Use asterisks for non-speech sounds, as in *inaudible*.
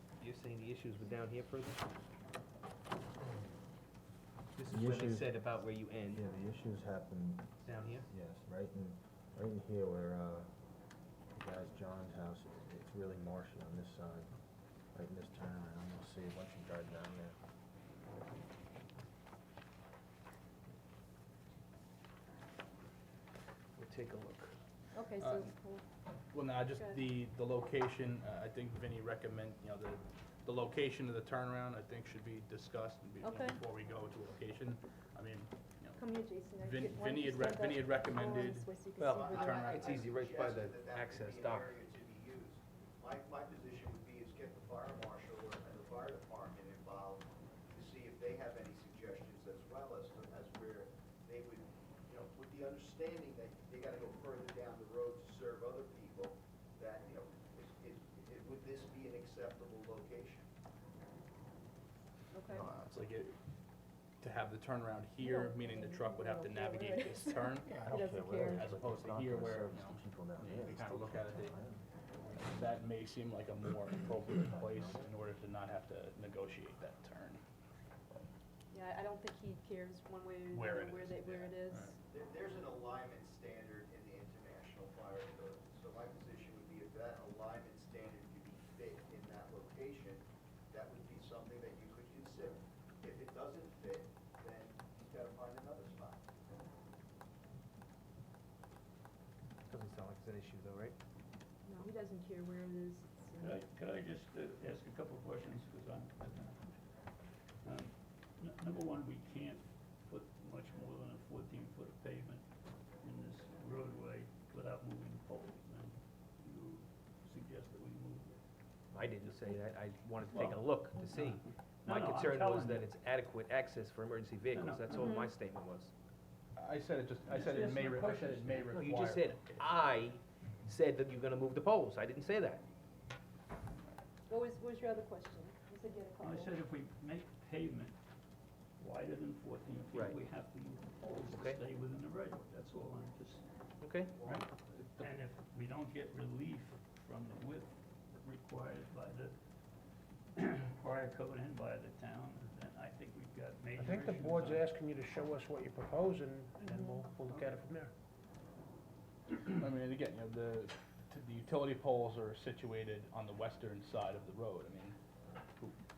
You're saying the issues were down here further? This is The where they issues- said about where you end, Yeah, the issues happened, down here? yes, right in, right in here where, uh, the guy's John's house, it- it's really marshy on this side, right in this turnaround, I'm gonna see once you drive down there. We'll take a look. Okay, Uh, so, we'll- Well, no, just Good. the, the location, uh, I think Vinnie recommend, you know, the, the location of the turnaround, I think should be discussed and be- you know, Okay. before we go to a location. I mean, you know, come here, Jason. I Vin- did- why don't Vinnie you had, rec- stand Vinnie up? I had want recommended, this way so you can Well, see where I- the- turn around. It's easy right by the suggested that that access could be an dock. area to be used. My, my position would be is get the fire marshal or- and the fire department involved to see if they have any suggestions as well as, to- as where they would, you know, with the understanding that they gotta go further down the road to serve other people, that, you know, is, is, is- would this be an acceptable location? Okay, uh, it's like it, to have the turnaround here, don't- meaning the truck would have to you don't care where navigate it this turn. *laughs* Yeah, He doesn't care. As opposed to here where, you know, People down they- there. they it's kinda still look at it, they- turnaround. That may seem like a more appropriate place in order to not have to negotiate that turn. yeah, I don't think he cares one way or the Where other it where is, they, where yeah. it is. Alright. There, there's an alignment standard in the international fire code, so my position would be if that alignment standard could be fit in that location, that would be something that you could consider. If it doesn't fit, then you've gotta find another spot. Doesn't sound like it's an issue though, right? No, he doesn't care where it is. so- Could I, could I just uh, ask a couple of questions, because I'm, um, n- number one, we can't put much more than a fourteen foot of pavement in this roadway without moving the poles, and you suggest that we move it. I didn't say that, I wanted to take a Well, look to see. No, My no, I'm concern was telling that you. it's adequate access for emergency vehicles, no. that's all Mm-hmm. my statement was. I said it just, I Just said it ask may, me re- I said it questions. may No, require. you just said, I said that you're gonna move the poles, I didn't say that. What was, what was your other question? You said you had a couple. I said if we make pavement wider than fourteen Right. feet, we have to move the poles to Okay. stay within the roadway, that's all I'm just, Okay, right? And if we don't get relief from the width required by the *clears throat* prior code and by the town, then I think we've got major I think the issues board's on- asking you to show us what you're proposing, and then we'll, we'll look at it from there. *clears throat* I mean, and again, you know, the, t- the utility poles are situated on the western side of the road, I mean, who-